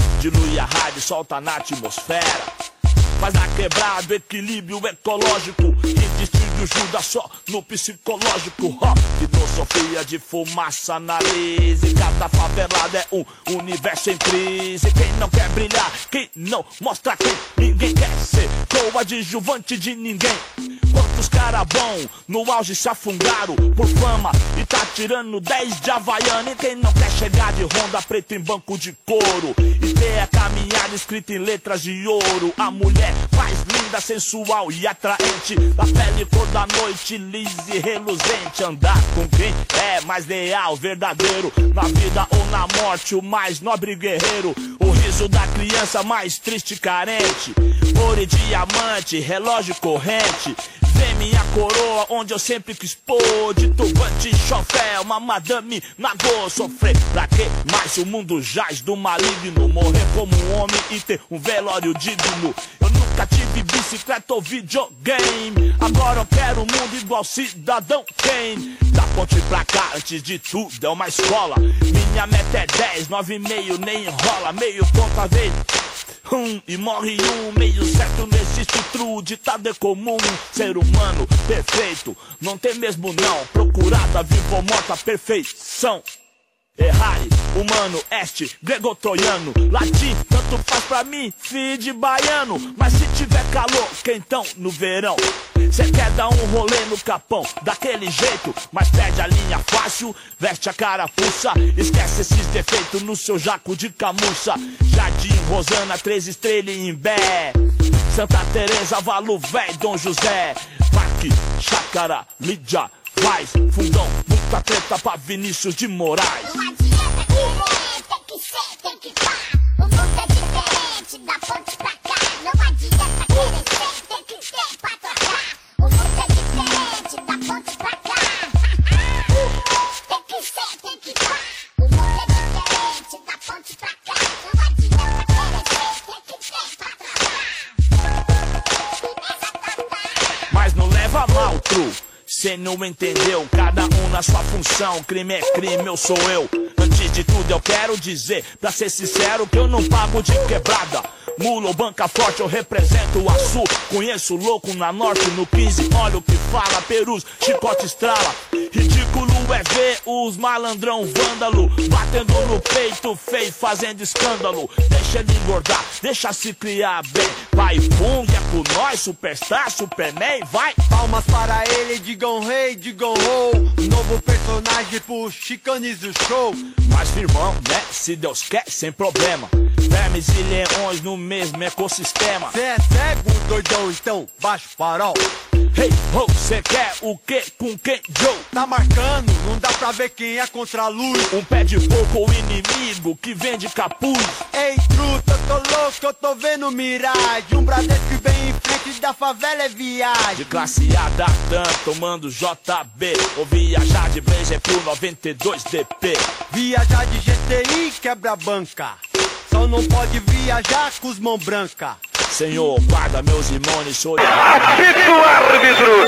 Dilui a rádio, solta na atmosfera. Faz na quebrada equilíbrio ecológico. E distribui Judas só no psicológico. Ó, filosofia de fumaça analise. Cada favelada é um universo em crise. Quem não quer brilhar, quem não mostra quem ninguém quer ser. Coadjuvante de ninguém. Quantos cara bom no auge se afundaram por fama e tá tirando 10 de Havaiana. E quem não quer chegar de Honda preta em banco de couro e ter a caminhada escrita em letras de ouro. A mulher mais linda, sensual e atraente, da pele cor da noite, lisa e reluzente. Andar com quem é mais leal, verdadeiro, na vida ou na morte, o mais nobre guerreiro. O riso da criança mais triste e carente. Ouro e diamante, relógio corrente. Minha coroa, onde eu sempre quis pôr. De turbante, chofé, uma madame nagô Sofrer pra quê? Mas o mundo jaz do maligno. Morrer como um homem e ter um velório digno. Eu nunca tive bicicleta ou videogame. Agora eu quero um mundo igual cidadão Kane. Da ponte pra cá, antes de tudo é uma escola. Minha meta é 10, 9,5, nem enrola. Meio ponto a vez. Hum, e morre um, meio certo existe true, ditado é comum. Ser humano perfeito, não tem mesmo não. Procurada, viva ou morta, perfeição. Errare, humano, este, grego-troiano. Latim, tanto faz pra mim, filho de baiano. Mas se tiver calor, quentão no verão? Cê quer dar um rolê no capão, daquele jeito. Mas perde a linha fácil, veste a carapuça Esquece esses defeitos no seu jaco de camuça. Jardim, Rosana, três estrelas em Bé. Santa Teresa, Valo Véi, Dom José Parque, Chácara, Lídia, Vaz, Fundão, muita treta pra Vinícius de Moraes Não adianta querer, tem que ser, tem que pá. O mundo é diferente, da ponte pra cá. Não adianta Cê não entendeu, cada um na sua função. Crime é crime, eu sou eu. Antes de tudo, eu quero dizer, pra ser sincero, que eu não pago de quebrada. Mula ou banca forte, eu represento o Açu. Conheço louco na norte, no 15. Olha o que fala, perus, chicote estrala. Ridículo é ver os malandrão vândalo batendo no peito feio, fazendo escândalo. Deixa ele engordar, deixa se criar bem. Pai Pung é com nós, superstar, superman, vai. Palmas para ele, digam rei, digam ho. Novo personagem pro Chicanes do show. Mas firmão, né? Se Deus quer, sem problema. Vermes e leões no mesmo ecossistema. Cê é cego, doidão, então baixa o farol. Hey, ho, cê quer o que com quem, Joe? Tá marcando, não dá pra ver quem é contra a luz. Um pé de fogo ou inimigo que vende capuz. Ei, truta, eu tô louco, eu tô vendo miragem. Um Bradesco que vem em frente da favela é viagem. De classe A da TAM, tomando JB. Ou viajar de Blazer pro 92 DP. Viajar de GTI quebra a banca. Só não pode viajar com os mão branca. Senhor, guarda meus irmãos, show de... Apito árbitro,